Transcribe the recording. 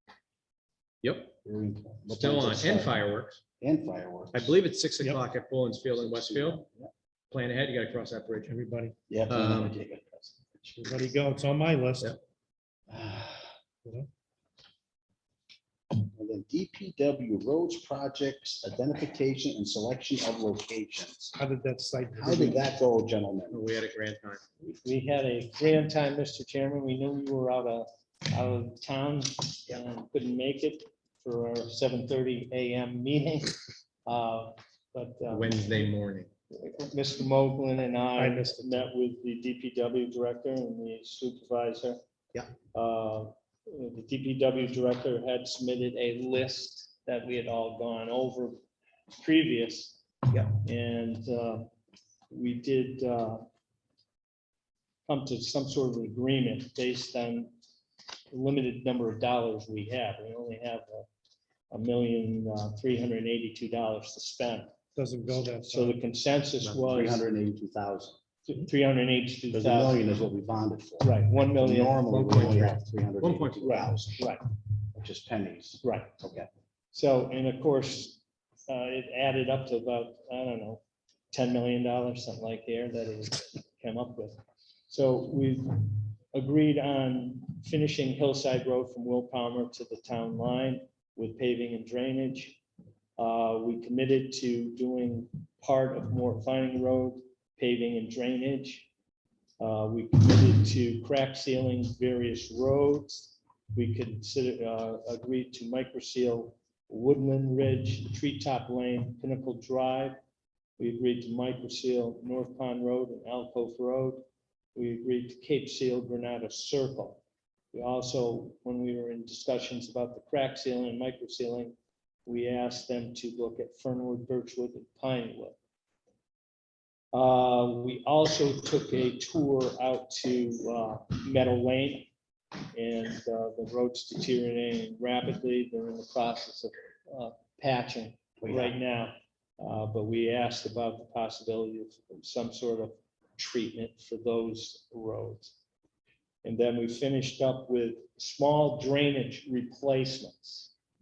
Yep, Very- but still on, that's and exciting. fireworks. And fireworks. I believe it's six Yep. o'clock at Bullens Field in Westfield. Plan ahead, you gotta cross that bridge. Everybody, Yeah. plan on um, taking it. everybody go. It's on my list. Yep. And then DPW roads projects, identification and selection of locations. How did that site? How did that go, gentlemen? We had a grand time. We had a grand time, Mr. Chairman. We knew we were out of, out of town and couldn't make it for our seven thirty AM meeting. Uh, But uh, Wednesday morning. Mr. Moglen and I I missed met with the DPW director and the supervisor. Yeah. Uh, The DPW director had submitted a list that we had all gone over previous. Yeah. And uh, we did uh, come to some sort of agreement based on the limited number of dollars we have. We only have a- a million, uh, three hundred and eighty-two dollars to spend. Doesn't go that. So far. the consensus Three was hundred and eighty-two thousand. three hundred and eighty-two Because a million is thousand. what we bonded for. Right, one million, Normally, we only have three hundred and 1.3. eighty-two thousand, right, which is pennies. right. Okay. So, and of course, uh, it added up to about, I don't know, ten million dollars, something like there that it came up with. So we've agreed on finishing Hillside Road from Will Palmer to the town line with paving and drainage. Uh, we committed to doing part of Moore Planning Road paving and drainage. Uh, we committed to crack sealing various roads. We consider, uh, agreed to micro seal Woodland Ridge, Treetop Lane, Pinnacle Drive. We agreed to micro seal North Pond Road and Alcove Road. We agreed to Cape Seal Granada Circle. We also, when we were in discussions about the crack sealing and micro sealing, we asked them to look at Fernwood, Birchwood, and Pinewood. Uh, We also took a tour out to uh, Meadow Lane, and uh, the road's deteriorating rapidly. They're in the process of uh, patching right now. Uh, But we asked about the possibility of some sort of treatment for those roads. And then we finished up with small drainage replacements.